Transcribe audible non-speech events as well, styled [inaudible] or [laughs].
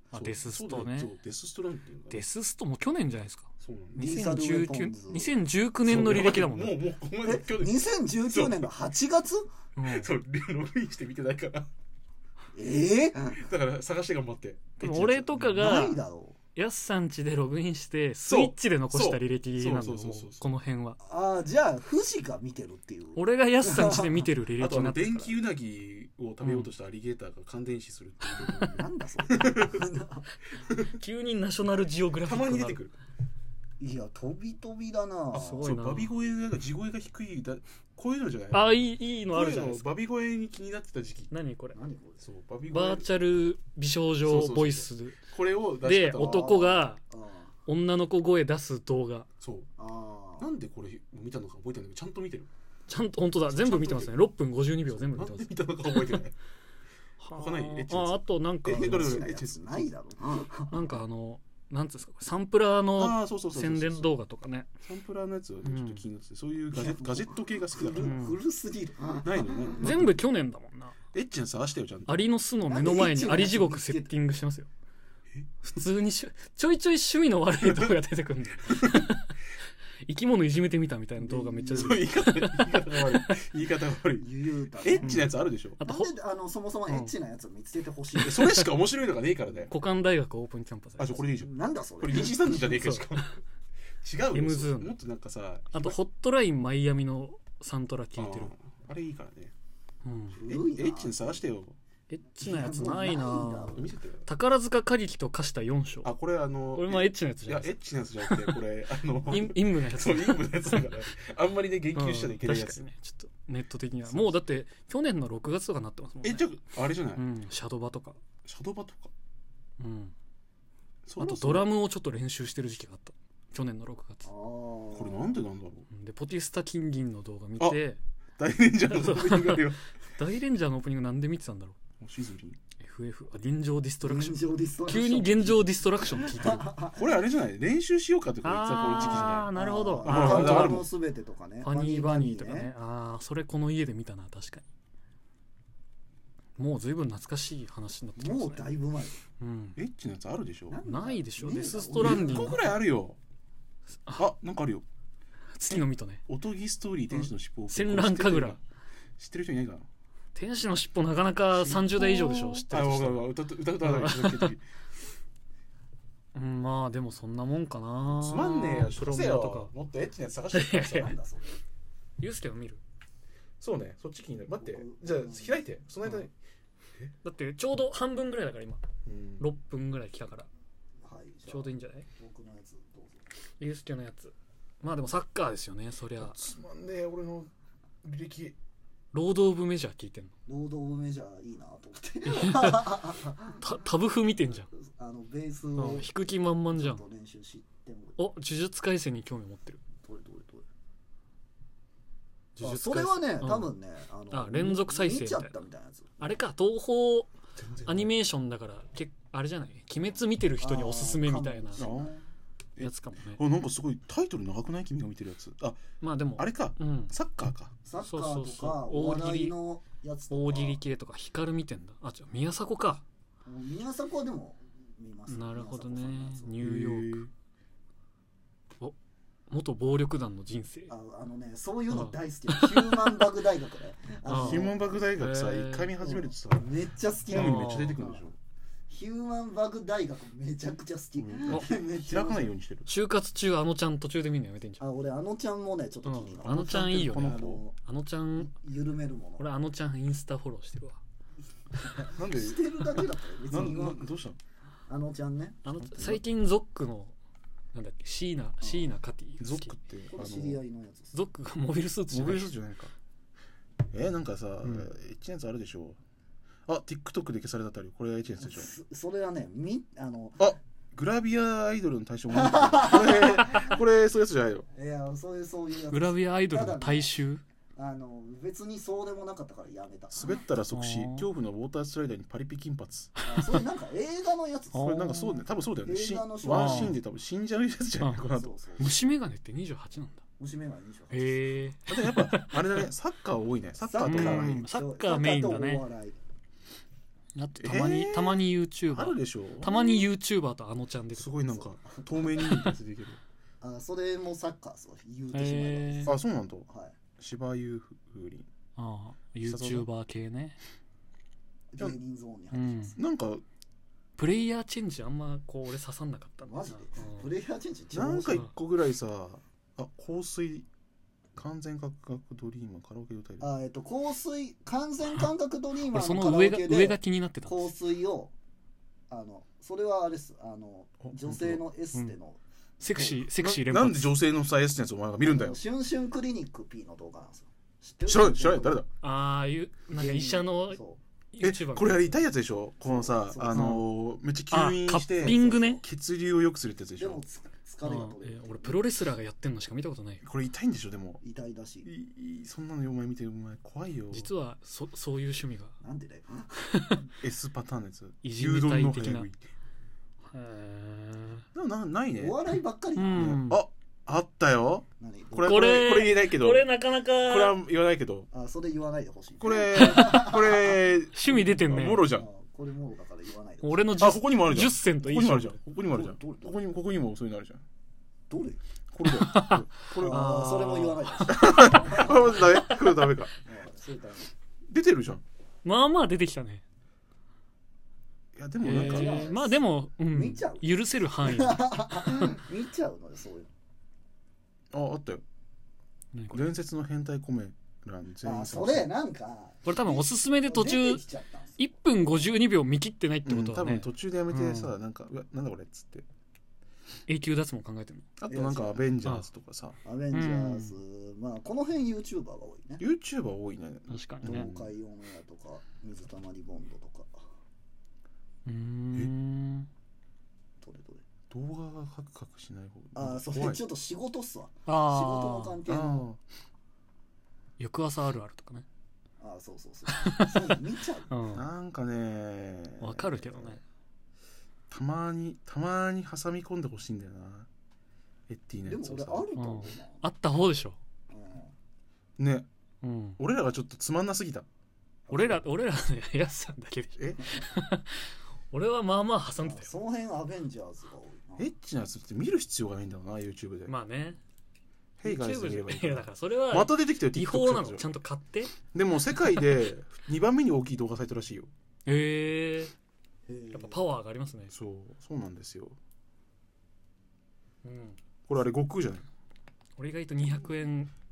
あそうデスストそうだよねそうデスストなんていうのかなデスストも去年じゃないですかそうなんだリーサルウェポンズ2019 2019年の履歴だもんもうねもうお前今日で2019年の8月うんそうログインして見てないからええだから探して頑張ってでも俺とかながいだろうやすさんちでログインしてスイッチで残した履歴なんだそうもそううそうそうそうこの辺はああじゃあ富士が見てるっていう俺がやすさんちで見てる履あ歴とあになのってる電から気うなぎを食べようとしたアリゲーターが感電死する [laughs] っていうなんだそれ急にナショナルジオグラフたィッまクにに出なてるくるいや飛び飛びだなああすごいそうなバビ声が地声が低いだこういうのじゃないあいいいいのこあうるいじうゃないのですかバビ声に気になってた時期何これ何これそうバビバー声チャル美少女ボイスこれを出しで方は音男があ女の子声出す動画そうああなんでこれ見たのか覚えてないけどちゃんと見てるちゃんと本当だ全部見てますね6分52秒全部な見てんまです見たのか覚えてない他ないエッチなやつあああと [laughs] なんかええどれあど好きれなエッやチですつないだろなんかあのなんつうんですかこれサンプラーのああそうそうそうそう宣伝動画とかねサンプラーのやつはねちょっと気になってて、そういうガジェうんガジェット系が好きだから、うん古すぎるないのね全部去年だもんなエッチな探してよちゃんとアリの巣の目の前にアリ地獄セッティングしてますよ普通にしちょいちょい趣味の悪い動画出てくるん [laughs] だよ生き物いじめてみたみたいな動画めっちゃ出てそくるう言い方言い方が悪い言い方が悪いゆゆうたエッチなやつあるでしょ、あとほなんであのそもそもエッチなやつを見つけてほしいそれしか面白いのがねえからね股間大学オープンキャンパスあじゃあこれでいいじゃんなんだそこれれ2時3時じゃねえかそしかも違うよ M ズーンもっとなんかさあとホットラインマイアミのサントラ聞いてるあーあれいいからねうんエ古いッなエッチな探してよエッチなやつないいやもうないなな見せてよ宝塚歌劇と化した4章あこれあのこれまあエッチなやついじゃなやいエですッチなやつじゃなくてこ [laughs] れあのか陰陰部なやつそうイングのやつだからあんまりね言及しちゃいけないやうん確かつ、にねちょっとネット的にはもうだって去年の6月とかなってますもんねえじゃああれじゃない、うん、シャドバとか、シャドバとかうん、そあもとそドもラムをちょっと練習してる時期があった去年の6月あーこれなんでなんだろう [laughs] うんでポティスタ金銀の動画見て大レンジャーのオープニング [laughs] だよ。大レンジャーのオープニングなんで見てたんだろシズリンう FF あ現状ディストラクショ現ン状ディストラクショ急ンに現状ディストラクション聞いてるこれあれじゃない練習しようかってこれ言ってたこの時期じああゃなるほどあほらカウンあトるのすべてとかねファニーバニーとかねファニーバニーねああそれこの家で見たな確かにもう随分懐かしい話になってきますねもうだいぶ前うん、エッチなやつあるでしょなんないでしょねえデスストランディン1グ個ぐらいあるよあなんかあるよ月の実とねおとぎストーリー天使の尻尾を戦乱神楽知ってる人いないかな天使の尻尾なかなか30代以上でしょ知ってるあ人わかるわかる歌って歌った [laughs] 歌ったうんまあでもそんなもんかなつまんねえよププロロモよとかもっとエッチなやつ探していやよなんだそれユースケは見る [laughs] そうねそっち気になる待ってじゃあ開いてその間にだってちょうど半分ぐらいだから今うん6分ぐらい来たからはいじゃあちょうどいいんじゃない僕のやつどうぞユースケのやつまあでもサッカーですよねそりゃつまんねえ俺の履歴ロード・オブ・メジャー聞いてんのロード・オブ・メジャーいいなと思って [laughs] タタブ譜見てんじゃんあのベースうんを弾く気満々じちゃょっんと練習してもお呪術廻戦に興味持ってるどれどれどれ呪あ術そ廻れ戦はねうん多分ねあのあ連続再生見ちゃったみたいなやつあれか東宝全然アニメーションだからけあれじゃない鬼滅見てる人におすすめみたいなあーあやつかもねなんかすごいタイトル長くない君が見てるやつあまあでもあれかうんサッカーかサッカそうそうーとそうかお笑いのやつとか大喜利系とか光見てんだあ違う宮迫か宮迫はでも見ますなるほどね宮迫さんのニやューヨークク元暴力団の人生つああのねそういうの大好きヒューマンバグ大学ねあのうんヒューマンバグ大学さへー一回見始めるとさめっちゃ好き本なうにんのめっちゃ出てくるでしょヒューマンバグ大学めちゃくちゃ好きうんめっちゃ開かないよう [laughs] にしてる就活中あのちゃん途中で見るのやめてんじゃんあ俺あのちゃんもねちょっと気になあのちゃんいいよねあのあのちゃん緩めるもの俺あのちゃんインスタフォローしてるわなんでしてるだけだったよ別なにん言わなんどうしたのあのちゃんねあの最近ゾックのなんだっけシーナシーナカティゾックってあこれ知り合のいのやつですゾックがモビルスーツじゃモなビいルスーツじゃないかえーなんかさんエッチなやつあるでしょあ TikTok で消されたあたりこれがエッチなやつでしょそそれはねみあのあグラビアアイドルの対象もあるこれこれそういうやつじゃないよいやそういうそういうやつグラビアアイドルの大衆あの別にそうでもなかったからやめた滑ったら即死あー恐怖のウォータースライダーにパリピ金髪あそれなんか映画のやつですあーこれなんかそうね多分そうだよねし映ワ画のンシシーンーンで多分死んじゃうやつじゃないかなそとうそう虫眼鏡って28なんだ虫眼鏡にしようへえあとやっぱあれだねサッカー多いねサッカーとサかッはカーねうんサッカーメインだねサッカーとお笑いあとたまに、えーたまにある YouTuber でしょたまに YouTuber とあのちゃん出てすくるごいなんか透明人間ってやつできるあそれもサッカーそう言うてしまえへえあそうなんだばはい芝優風鈴ああ YouTuber 系ね芸人ゾーンに入ってますなんかプレイヤーチェンジあんまこう俺刺さんなかったんだよマなジでうんプレイヤーチェンジ一な番ん面か白い一個ぐらいさあ香水完全覚覚ドリームカラオケ歌えるあえっと香水完全感覚ドリー俺マーそののカラオ上がケ上がで気になってたんで香す水をあのそれはあれですあのお女性のエステのセクシーセクシー連ななんで発女性のサイエンスのやつお前が見るんだよシュンシュンクリニック P の動画なんですよ知ってる知らない知らない誰だああいうなんか医者のそうえ YouTuber これあれ痛いやつでしょこのさそうそうあのーめっちゃあ吸引カしッてピングね血流を良くするってやつでしでもょつあ疲れがあ取れえる俺プロレスラーがやってんのしか見たことないこれ痛いんでしょでも偉大だしいいそんなのお前見てお前怖いよ実はそそういう趣味がなんでだよ S パターンのやついじめたい的な牛丼の早食へいえでもなないねお笑いばっかりうんああったよ何これここれれこれ言えないけどここれれなかなかは言わないけどあそれ言わないでほしいこれ [laughs] これ趣味出てんねもろじゃあんこれもうだから言わないでほしい俺のあここにもあるじゃん10銭とこいこいにもあ勝る負じゃんここにもあるじゃんどれどこれこにもここにもそういうのあるじゃんど [laughs] れこれだよこれこあーあーそれも言わないでほしいれこれダメこれダメかうんそういう感じ出てるじゃんまあまあ出てきたねいやでもなんか、えーまあでも、うん見ちゃう許せる [laughs] 範囲だ見ちゃうのよそういうああったよ何これ伝説の変態コメ欄全の員あ参そ戦れなんかこれ多分おすすめで途中出てきちゃったんですよ1分52秒見切ってないってこと多は分ね途中でやめてさ、うなんか「うわなんだこれ」っつって永久脱毛考えてるあとなんいか「やアベンジャーズ」とかさアベンジャーズ、まあこの辺 YouTuber が多いね YouTuber 多いねの確か東にね海オンエアとか水たまりボンドとかうーんどれどれ動画がカクカクしない方ああそれ怖いちょっと仕事っすわ仕事のああ関係のあ翌朝あるあるとかねああそうそうそうそういうの見ちゃううんーなんかねわかるけどねたまにたまに挟み込んでほしいんだよなエッティのでやもつを俺あさると思あった方でしょうな、うんねうん俺らがちょっとつまんなすぎた俺ら、俺らのやすさんだけでしょ。え [laughs] 俺はまあまあ挟んでたよ。その辺アベンジャーズが多エいッチなやつって見る必要がないんだろうな YouTube で、まあね。ヘイガイズ YouTube で見ればいいいや、だからそれは、また出てきたよ違法な TikTok の。でちゃんと買って。でも世界で2番目に大きい動画サイトらしいよへえ。なやっぱパワーがありますね。そうそうなんですようん。これあれ悟空じゃない俺意外と200円。